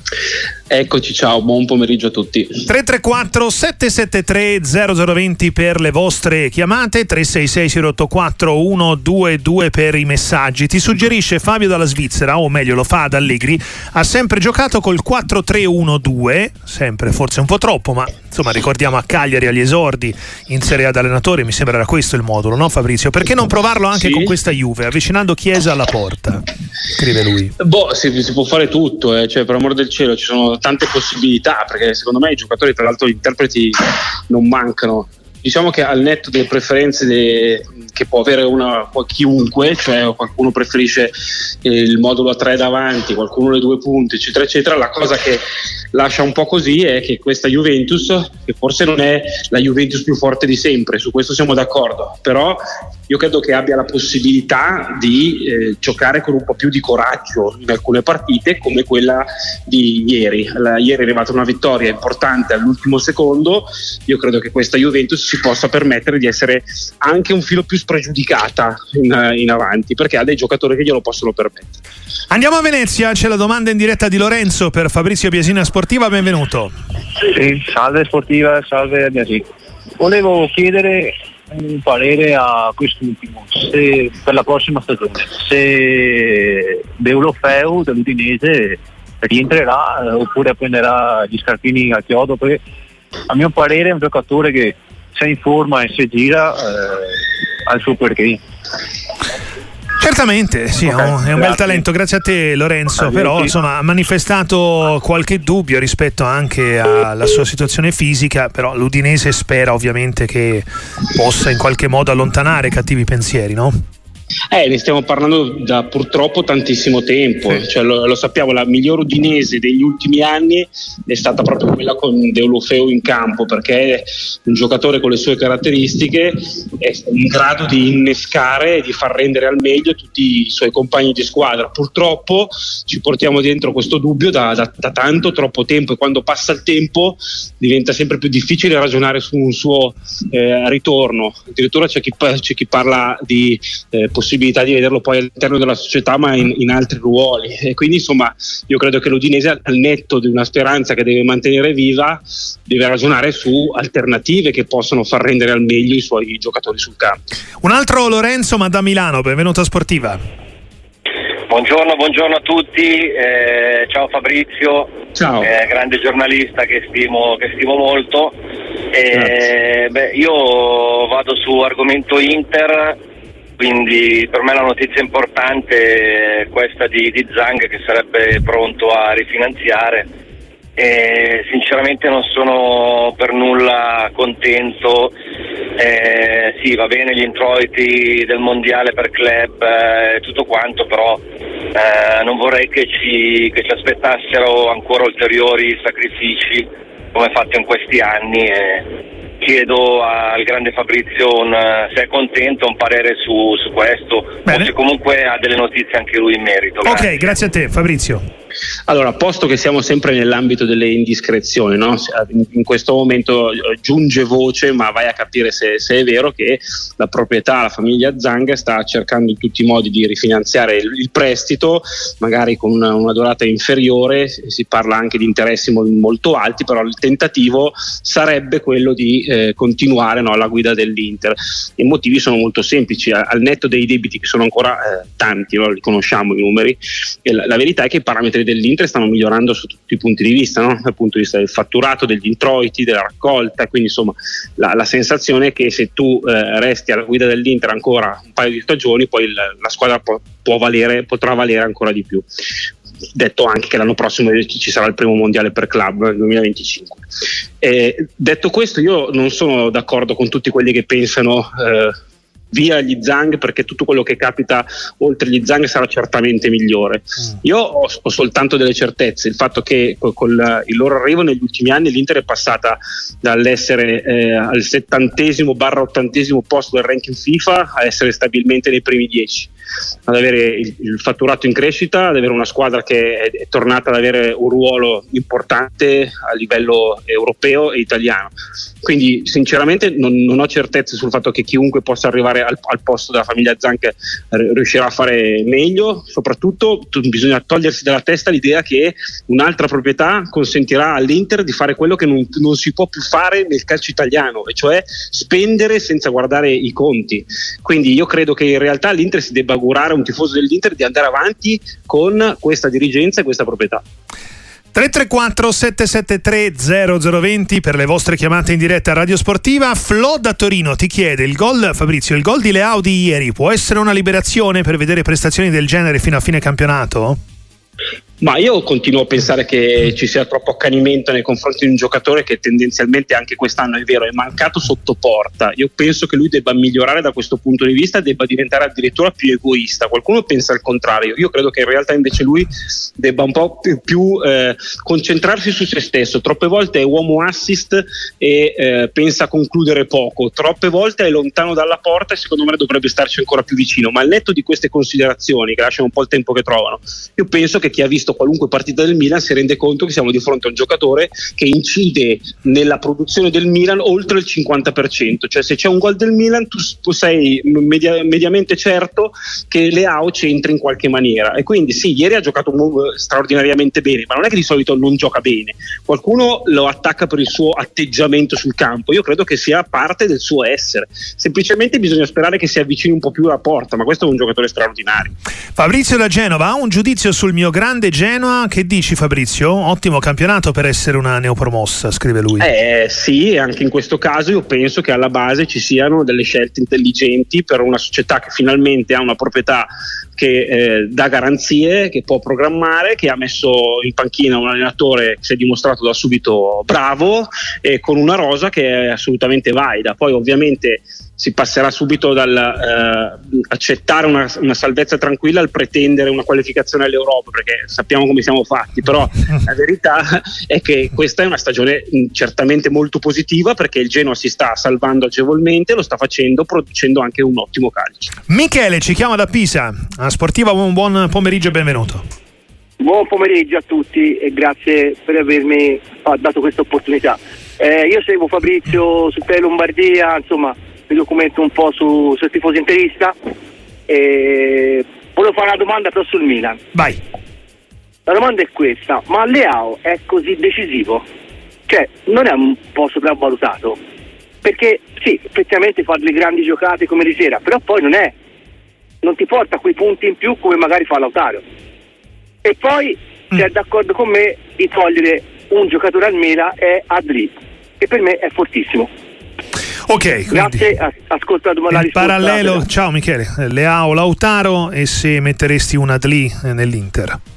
Eccoci, ciao, buon pomeriggio a tutti. 334 773 0020 per le vostre chiamate, 366 084 122 per i messaggi. Ti suggerisce Fabio dalla Svizzera, o meglio lo fa ad Allegri, ha sempre giocato col 4-3-1-2, sempre forse un po' troppo, ma insomma ricordiamo a Cagliari agli esordi in Serie A da allenatore, mi sembra era questo il modulo, no Fabrizio? Perché non provarlo anche sì. con questa Juve, avvicinando Chiesa alla porta? Scrive lui. Boh, si, si può fare tutto, eh. cioè, per amor del cielo ci sono tante possibilità perché secondo me i giocatori tra l'altro gli interpreti non mancano. Diciamo che al netto delle preferenze de, che può avere una, chiunque, cioè qualcuno preferisce il modulo a tre davanti, qualcuno le due punte, eccetera, eccetera, la cosa che lascia un po' così è che questa Juventus, che forse non è la Juventus più forte di sempre, su questo siamo d'accordo, però io credo che abbia la possibilità di eh, giocare con un po' più di coraggio in alcune partite come quella di ieri. La, ieri è arrivata una vittoria importante all'ultimo secondo, io credo che questa Juventus si possa permettere di essere anche un filo più spregiudicata in, in avanti perché ha dei giocatori che glielo possono permettere. Andiamo a Venezia, c'è la domanda in diretta di Lorenzo per Fabrizio Biasina Sportiva, benvenuto. Sì, salve Sportiva, salve Biasina. Volevo chiedere un parere a quest'ultimo se, per la prossima stagione se Deulofeu dell'Udinese rientrerà eh, oppure prenderà gli scarpini a chiodo perché a mio parere è un giocatore che se in forma e se gira eh, ha il suo perché. Certamente, sì, okay, è un, è un bel talento, grazie a te Lorenzo, ah, però insomma, ha manifestato qualche dubbio rispetto anche alla sua situazione fisica, però l'Udinese spera ovviamente che possa in qualche modo allontanare cattivi pensieri, no? Eh, ne stiamo parlando da purtroppo tantissimo tempo, sì. cioè, lo, lo, sappiamo, la miglior udinese degli ultimi anni è stata proprio quella con Deulofeo in campo, perché è un giocatore con le sue caratteristiche è in grado di innescare e di far rendere al meglio tutti i suoi compagni di squadra. Purtroppo ci portiamo dentro questo dubbio da, da, da tanto, troppo tempo e quando passa il tempo diventa sempre più difficile ragionare su un suo eh, ritorno. Addirittura c'è chi, c'è chi parla di eh, possibilità di vederlo poi all'interno della società ma in, in, altri ruoli e quindi insomma io credo che l'Udinese al netto di una speranza che deve mantenere viva deve ragionare su alternative che possono far rendere al meglio i suoi giocatori sul campo. Un altro Lorenzo ma da Milano, benvenuto a Sportiva. Buongiorno, buongiorno a tutti, eh, ciao Fabrizio, ciao. Eh, grande giornalista che stimo, che stimo molto. Eh, beh, io vado su argomento Inter, quindi per me la notizia importante è questa di, di Zang che sarebbe pronto a rifinanziare. E sinceramente non sono per nulla contento. Eh, sì va bene gli introiti del mondiale per club e eh, tutto quanto però eh, non vorrei che ci, che ci, aspettassero ancora ulteriori sacrifici come fatto in questi anni e, chiedo al grande Fabrizio un, se è contento, un parere su, su questo, Bene. o se comunque ha delle notizie anche lui in merito. Grazie. Ok, grazie a te Fabrizio. Allora, posto che siamo sempre nell'ambito delle indiscrezioni, no? in questo momento eh, giunge voce, ma vai a capire se, se, è vero che la proprietà, la famiglia Zanga sta cercando in tutti i modi di rifinanziare il, il prestito, magari con una, una, durata inferiore, si parla anche di interessi molto alti, però il tentativo sarebbe quello di eh, continuare no, alla guida dell'Inter. I motivi sono molto semplici, al netto dei debiti che sono ancora eh, tanti, no? li conosciamo i numeri, la, la verità è che i parametri giocatori dell'Inter stanno migliorando su tutti i punti di vista, no? dal punto di vista del fatturato, degli introiti, della raccolta, quindi insomma la, la sensazione è che se tu eh, resti alla guida dell'Inter ancora un paio di stagioni, poi il, la squadra può, può valere, potrà valere ancora di più detto anche che l'anno prossimo ci sarà il primo mondiale per club nel 2025. Eh, detto questo, io non sono d'accordo con tutti quelli che pensano eh, via gli Zang perché tutto quello che capita oltre gli Zang sarà certamente migliore. Mm. Io ho, ho, soltanto delle certezze, il fatto che con, con il loro arrivo negli ultimi anni l'Inter è passata dall'essere eh, al settantesimo barra ottantesimo posto del ranking FIFA a essere stabilmente nei primi dieci ad avere il, il, fatturato in crescita, ad avere una squadra che è, è, tornata ad avere un ruolo importante a livello europeo e italiano. Quindi sinceramente non, non ho certezze sul fatto che chiunque possa arrivare al, al posto della famiglia Zanche riuscirà a fare meglio, soprattutto bisogna togliersi dalla testa l'idea che un'altra proprietà consentirà all'Inter di fare quello che non, non si può più fare nel calcio italiano, e cioè spendere senza guardare i conti. Quindi io credo che in realtà l'Inter si debba augurare a un tifoso dell'Inter di andare avanti con questa dirigenza e questa proprietà. 334 773 0020 per le vostre chiamate in diretta a Radio Sportiva. Flo da Torino ti chiede il gol, Fabrizio, il gol di Leao di ieri può essere una liberazione per vedere prestazioni del genere fino a fine campionato? Ma io continuo a pensare che ci sia troppo accanimento nei confronti di un giocatore che tendenzialmente anche quest'anno è vero, è mancato sotto porta. Io penso che lui debba migliorare da questo punto di vista, debba diventare addirittura più egoista. Qualcuno pensa il contrario. Io credo che in realtà invece lui debba un po' più, eh, concentrarsi su se stesso. Troppe volte è uomo assist e eh, pensa a concludere poco. Troppe volte è lontano dalla porta e secondo me dovrebbe starci ancora più vicino. Ma al netto di queste considerazioni, che lasciano un po' il tempo che trovano, io penso che chi ha visto visto qualunque partita del Milan si rende conto che siamo di fronte a un giocatore che incide nella produzione del Milan oltre il 50%, cioè se c'è un gol del Milan tu sei media, mediamente certo che Leao c'entra in qualche maniera. E quindi sì, ieri ha giocato straordinariamente bene, ma non è che di solito non gioca bene, qualcuno lo attacca per il suo atteggiamento sul campo, io credo che sia parte del suo essere, semplicemente bisogna sperare che si avvicini un po' più alla porta, ma questo è un giocatore straordinario. Fabrizio da Genova ha un giudizio sul mio grande Genoa, che dici Fabrizio? Ottimo campionato per essere una neopromossa, scrive lui. Eh sì, anche in questo caso io penso che alla base ci siano delle scelte intelligenti per una società che finalmente ha una proprietà che eh, dà garanzie, che può programmare, che ha messo in panchina un allenatore che si è dimostrato da subito bravo e con una rosa che è assolutamente valida. Poi ovviamente si passerà subito dal eh, accettare una, una, salvezza tranquilla al pretendere una qualificazione all'Europa, perché sappiamo come siamo fatti, però la verità è che questa è una stagione certamente molto positiva perché il Genoa si sta salvando agevolmente, lo sta facendo producendo anche un ottimo calcio. Michele ci chiama da Pisa, Sportiva, un buon pomeriggio e benvenuto. Buon pomeriggio a tutti e grazie per avermi dato questa opportunità. Eh, io seguo Fabrizio su Tele Lombardia, insomma mi documento un po' su, sul tifoso interista e volevo fare una domanda però sul Milan. Vai. La domanda è questa, ma Leao è così decisivo? Cioè, non è un po' sopravvalutato? Perché sì, effettivamente fa delle grandi giocate come di sera, però poi non è, non ti porta quei punti in più come magari fa Lautaro. E poi mm. è d'accordo con me di togliere un giocatore al Milan è Adli, che per me è fortissimo. Ok, grazie, ascolta la domanda. In parallelo, ciao Michele, Leao Lautaro e se metteresti un Adli nell'Inter?